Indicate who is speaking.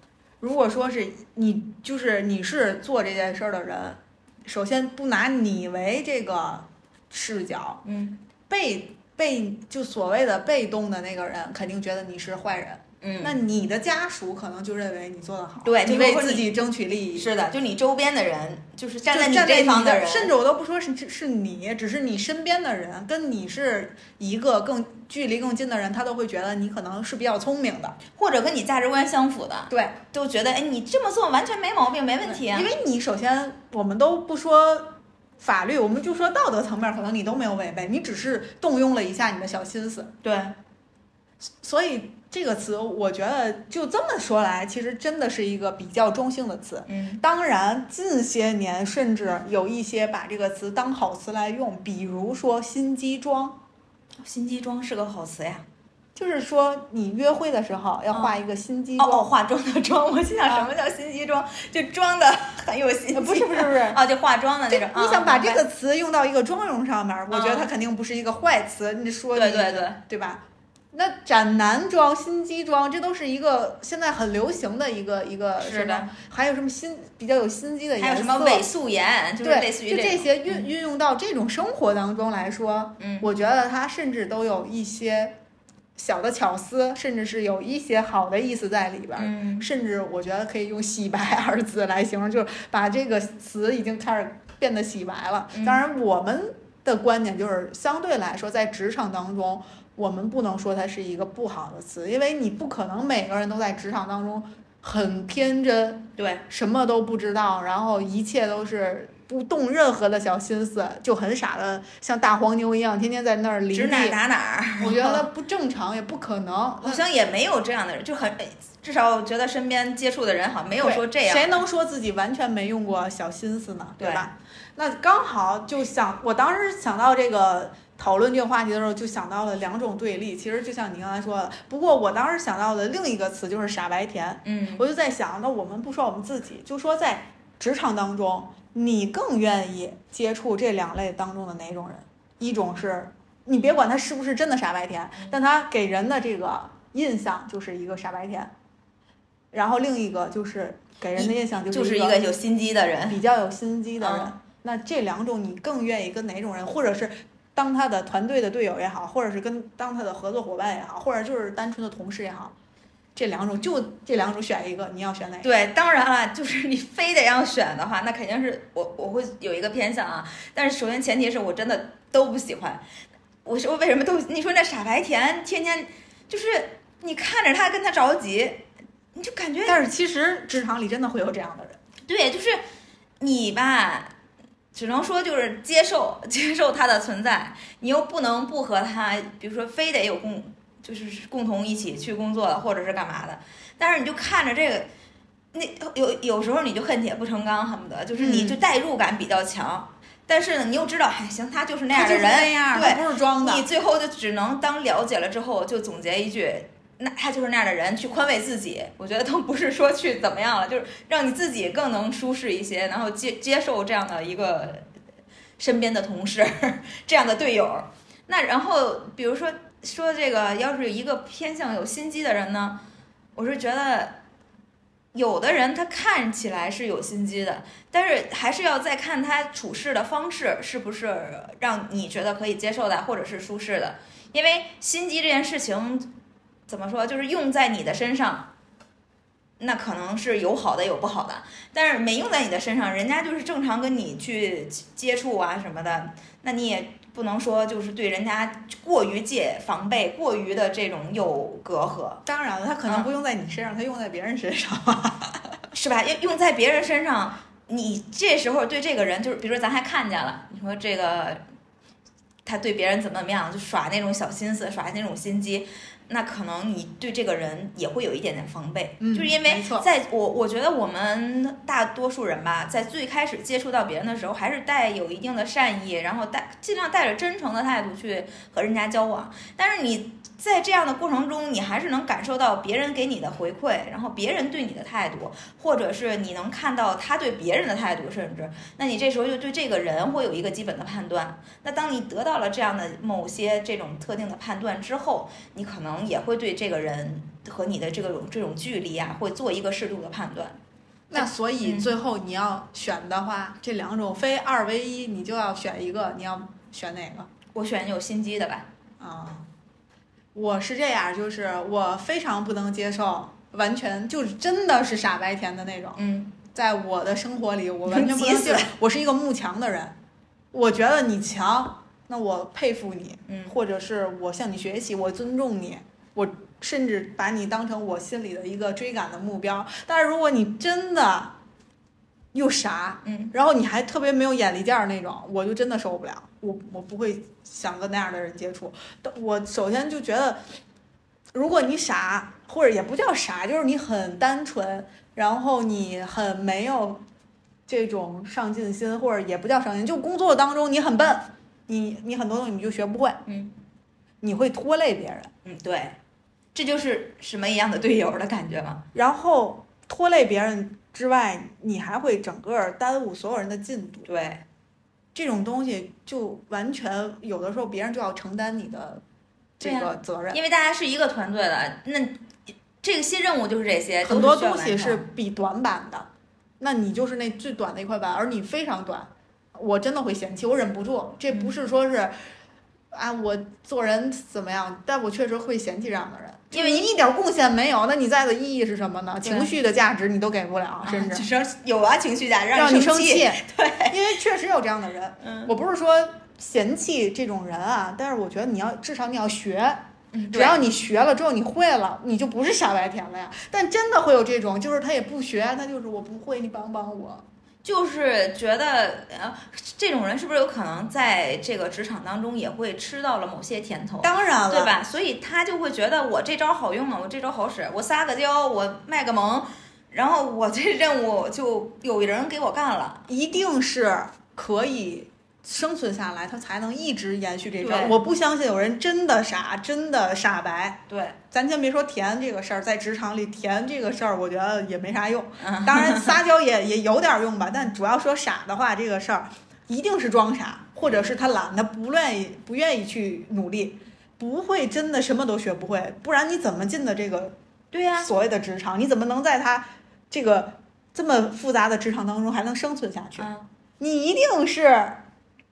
Speaker 1: 如果说是你，就是你是做这件事儿的人，首先不拿你为这个视角，
Speaker 2: 嗯，
Speaker 1: 被被就所谓的被动的那个人，肯定觉得你是坏人。
Speaker 2: 嗯，
Speaker 1: 那你的家属可能就认为你做的好，
Speaker 2: 对
Speaker 1: 你为自己争取利益。
Speaker 2: 是的，就你周边的人，就是站在
Speaker 1: 你
Speaker 2: 这方
Speaker 1: 的
Speaker 2: 人，
Speaker 1: 甚至我都不说是是你，只是你身边的人，跟你是一个更距离更近的人，他都会觉得你可能是比较聪明的，
Speaker 2: 或者跟你价值观相符的，
Speaker 1: 对，
Speaker 2: 都觉得哎，你这么做完全没毛病，没问题啊。因
Speaker 1: 为你首先我们都不说法律，我们就说道德层面，可能你都没有违背，你只是动用了一下你的小心思，
Speaker 2: 对，
Speaker 1: 所以。这个词，我觉得就这么说来，其实真的是一个比较中性的词。
Speaker 2: 嗯，
Speaker 1: 当然，近些年甚至有一些把这个词当好词来用，比如说“心机妆”。
Speaker 2: 心机妆是个好词呀，
Speaker 1: 就是说你约会的时候要化一个心机妆。
Speaker 2: 哦，化妆的妆，我心想什么叫心机妆？就装的很有心机。
Speaker 1: 不是不是不是，
Speaker 2: 啊，就化妆的那种。
Speaker 1: 你想把这个词用到一个妆容上面，我觉得它肯定不是一个坏词。你说
Speaker 2: 对对对，
Speaker 1: 对吧？那斩男装、心机装，这都是一个现在很流行的一个一个
Speaker 2: 是
Speaker 1: 么？还有什么心比较有心机的颜色？
Speaker 2: 还有什么伪素颜，就是
Speaker 1: 对，
Speaker 2: 类似于
Speaker 1: 就这些运运用到这种生活当中来说，
Speaker 2: 嗯
Speaker 1: 我觉得它甚至都有一些小的巧思，甚至是有一些好的意思在里边儿。
Speaker 2: 嗯
Speaker 1: 甚至我觉得可以用“洗白 ”二字来形容，就是把这个词已经开始变得洗白了。
Speaker 2: 嗯
Speaker 1: 当然，我们的观点就是相对来说，在职场当中，我们不能说它是一个不好的词，因为你不可能每个人都在职场当中很天真，
Speaker 2: 对，
Speaker 1: 什么都不知道，然后一切都是不动任何的小心思，就很傻的像大黄牛一样，天天在那儿
Speaker 2: 指。哪打哪儿。
Speaker 1: 我觉得 不正常，也不可能。
Speaker 2: 好像也没有这样的人，就很哎至少我觉得身边接触的人好像没有说这样。
Speaker 1: 谁能说自己完全没用过小心思呢？对
Speaker 2: 对
Speaker 1: 吧？那刚好就想，我当时想到这个讨论这个话题的时候，就想到了两种对立。其实就像你刚才说的，不过我当时想到的另一个词就是傻白甜。
Speaker 2: 嗯，
Speaker 1: 我就在想，那我们不说我们自己，就说在职场当中，你更愿意接触这两类当中的哪种人？一种是你别管他是不是真的傻白甜，但他给人的这个印象就是一个傻白甜，然后另一个就是给人的印象
Speaker 2: 就是
Speaker 1: 一
Speaker 2: 一个有心机的人。
Speaker 1: 比较有心机的人。
Speaker 2: 嗯
Speaker 1: 那这两种你更愿意跟哪种人，或者是当他的团队的队友也好，或者是跟当他的合作伙伴也好，或者就是单纯的同事也好，这两种就这两种选一个，你要选哪个？
Speaker 2: 对，当然了，就是你非得要选的话，那肯定是我我会有一个偏向啊。但是首先前提是我真的都不喜欢。我说为什么都？你说那傻白甜天天就是你看着他跟他着急，你就感觉
Speaker 1: 但是其实职场里真的会有这样的人，
Speaker 2: 对，就是你吧，只能说就是接受 接受他的存在，你又不能不和他，比如说非得有共，就是共同一起去工作或者是干嘛的，但是你就看着这个。那有有时候你就恨铁不成钢，恨不得就是你
Speaker 1: 嗯
Speaker 2: 就代入感比较强，但是呢，你又知道，哎，行，他就是那样的人，对
Speaker 1: 不是装的
Speaker 2: 你。最后就只能当了解了之后，就总结一句，那他就是那样的人，去宽慰自己。我觉得都不是说去怎么样了，就是让你自己更能舒适一些，然后接接受这样的一个身边的同事，这样的队友。那然后比如说说这个，要是一个偏向有心机的人呢，我是觉得。有的人他看起来是有心机的，但是还是要再看他处事的方式是不是让你觉得可以接受的，或者是舒适的。因为心机这件事情，怎么说，就是用在你的身上，那可能是有好的有不好的，但是没用在你的身上，人家就是正常跟你去接触啊什么的，那你也不能说就是对人家过于戒防备，过于的这种有隔阂。
Speaker 1: 当然了，他可能不用在你身上，他用在别人身上。
Speaker 2: 是吧？用用在别人身上，你这时候对这个人，就是比如说咱还看见了，你说这个他对别人怎么怎么样，就耍那种小心思，耍那种心机，那可能你对这个人也会有一点点防备，
Speaker 1: 嗯
Speaker 2: 就是因为在我我觉得我们大多数人吧，在最开始接触到别人的时候，还是带有一定的善意，然后带尽量带着真诚的态度去和人家交往，但是你。在这样的过程中，你还是能感受到别人给你的回馈，然后别人对你的态度，或者是你能看到他对别人的态度，甚至，那你这时候就对这个人会有一个基本的判断。那当你得到了这样的某些这种特定的判断之后，你可能也会对这个人和你的这个这种距离啊，会做一个适度的判断。
Speaker 1: 那所以
Speaker 2: 嗯
Speaker 1: 最后你要选的话，这两种非二为一，你就要选一个，你要选哪个？
Speaker 2: 我选有心机的吧。
Speaker 1: 啊，我是这样，就是我非常不能接受，完全就是真的是傻白甜的那种。
Speaker 2: 嗯
Speaker 1: 在我的生活里，我 完全不能接受。我是一个慕强的人，我觉得你强，那我佩服你，
Speaker 2: 嗯
Speaker 1: 或者是我向你学习，我尊重你，我甚至把你当成我心里的一个追赶的目标。但是如果你真的又傻，
Speaker 2: 嗯
Speaker 1: 然后你还特别没有眼力见儿那种，我就真的受不了，我我不会想跟那样的人接触。但我首先就觉得，如果你傻，或者也不叫傻，就是你很单纯，然后你很没有这种上进心，或者也不叫上进，就工作当中你很笨，你你很多东西你就学不会，
Speaker 2: 嗯
Speaker 1: 你会拖累别人，
Speaker 2: 嗯，对，这就是什么一样的队友的感觉吗？
Speaker 1: 然后拖累别人之外，你还会整个耽误所有人的进度。
Speaker 2: 对，
Speaker 1: 这种东西就完全有的时候别人就要承担你的这个责任。
Speaker 2: 因为大家是一个团队的，那这个新任务就是这些，
Speaker 1: 很多东西是比短板的，那你就是那最短的一块板，而你非常短，我真的会嫌弃，我忍不住。这不是说是啊，我做人怎么样，但我确实会嫌弃这样的人，
Speaker 2: 因为
Speaker 1: 你一点贡献没有，那你在的意义是什么呢？情绪的价值你都给不了，
Speaker 2: 啊
Speaker 1: 甚至
Speaker 2: 就。是有啊情绪价值，
Speaker 1: 让
Speaker 2: 你
Speaker 1: 生气，
Speaker 2: 对，
Speaker 1: 因为确实有这样的人。
Speaker 2: 嗯
Speaker 1: 我不是说嫌弃这种人啊，但是我觉得你要至少你要学，
Speaker 2: 嗯，
Speaker 1: 只要你学了之后你会了，你就不是傻白甜了呀。但真的会有这种，就是他也不学，他就是我不会，你帮帮我。
Speaker 2: 就是觉得呃，这种人是不是有可能在这个职场当中也会吃到了某些甜头？
Speaker 1: 当然了，
Speaker 2: 对？吧？所以他就会觉得我这招好用啊，我这招好使，我撒个娇，我卖个萌，然后我这任务就有人给我干了。
Speaker 1: 一定是可以生存下来，他才能一直延续这招。我不相信有人真的傻，真的傻白。
Speaker 2: 对，
Speaker 1: 咱先别说甜这个事儿，在职场里甜这个事儿，我觉得也没啥用。
Speaker 2: 嗯，
Speaker 1: 当然撒娇也也有点用吧，但主要说傻的话，这个事儿一定是装傻，或者是他懒，他不愿意不愿意去努力，不会真的什么都学不会，不然你怎么进的这个
Speaker 2: 对呀、
Speaker 1: 所谓的职场？你怎么能在他这个这么复杂的职场当中还能生存下去？
Speaker 2: 嗯，
Speaker 1: 你一定是